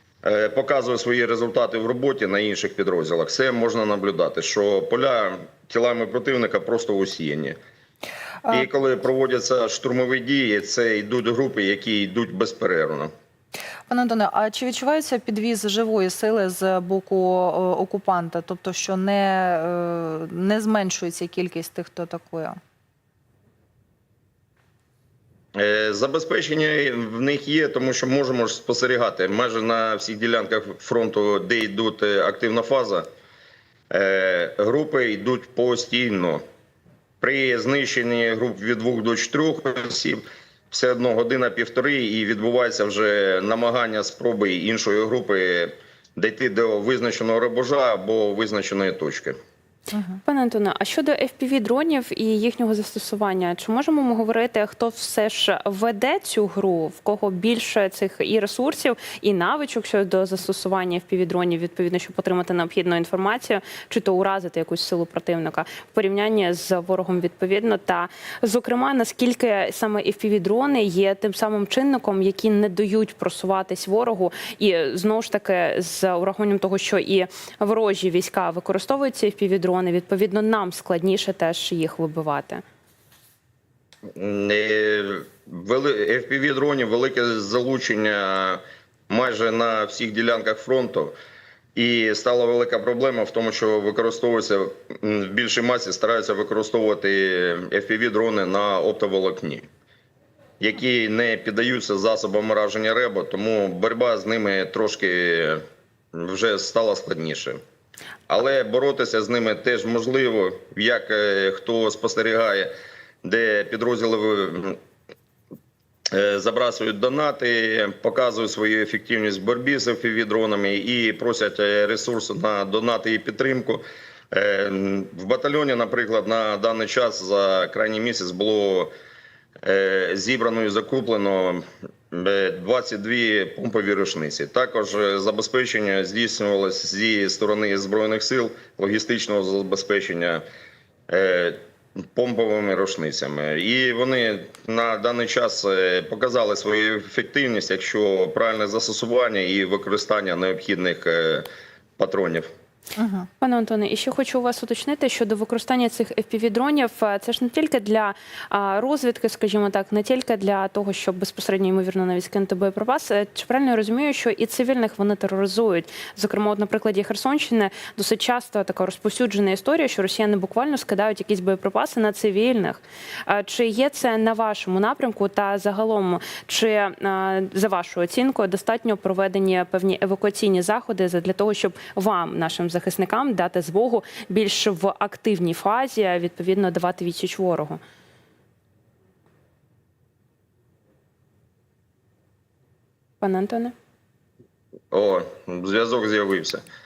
показує свої результати в роботі на інших підрозділах. Це можна наблюдати, що поля тілами противника просто усіяні. І коли проводяться штурмові дії, це йдуть групи, які йдуть безперервно. Пане Антоне, а чи відчувається підвіз живої сили з боку е, окупанта? Тобто, що не, е, не зменшується кількість тих, хто атакує? Е, Забезпечення в них є, тому що можемо ж спостерігати майже на всіх ділянках фронту, де йдуть е, активна фаза. е, Групи йдуть постійно. При знищенні груп від 2 до 4 осіб все одно година-півтори, і відбувається вже намагання спроби іншої групи дійти до визначеного рубежа або визначеної точки. Пане Антоне, а щодо fpv дронів і їхнього застосування, чи можемо ми говорити, хто все ж веде цю гру, в кого більше цих і ресурсів, і навичок щодо застосування fpv дронів, відповідно, щоб отримати необхідну інформацію, чи то уразити якусь силу противника? В порівнянні з ворогом відповідно, та зокрема наскільки саме fpv дрони є тим самим чинником, які не дають просуватись ворогу, і знову ж таки з урахуванням того, що і ворожі війська використовують ці fpv дрони, відповідно нам складніше теж їх вибивати. fpv дронів велике залучення майже на всіх ділянках фронту. І стала велика проблема в тому, що використовується в більшій масі стараються використовувати fpv дрони на оптоволокні, які не піддаються засобам ураження РЕБО, тому боротьба з ними трошки вже стала складніше. Але боротися з ними теж можливо, як е, хто спостерігає, де підрозділи е, забрасують донати, показують свою ефективність в боротьбі з FPV-дронами і просять е, ресурси на донати і підтримку. В батальйоні, наприклад, на даний час за крайній місяць було зібрано і закуплено 22 помпові рушниці. Також е, забезпечення здійснювалося зі сторони збройних сил логістичного забезпечення е, помповими рушницями. І вони на даний час е, показали свою ефективність, якщо правильне застосування і використання необхідних патронів. Угу. Пане Антоне, і ще хочу у вас уточнити щодо використання цих FPV-дронів. Це ж не тільки для розвідки, скажімо так, не тільки для того, щоб безпосередньо ймовірно навіть скинути боєприпас. Е, Чи правильно я розумію, що і цивільних вони тероризують? Зокрема, от на прикладі Херсонщини досить часто така розповсюджена історія, що росіяни буквально скидають якісь боєприпаси на цивільних. Чи є це на вашому напрямку? Та загалом, чи за вашою оцінкою достатньо проведені певні евакуаційні заходи для того, щоб вам, нашим захисникам дати змогу більш в активній фазі відповідно давати відсіч ворогу. Пане Антоне. О, зв'язок з'явився.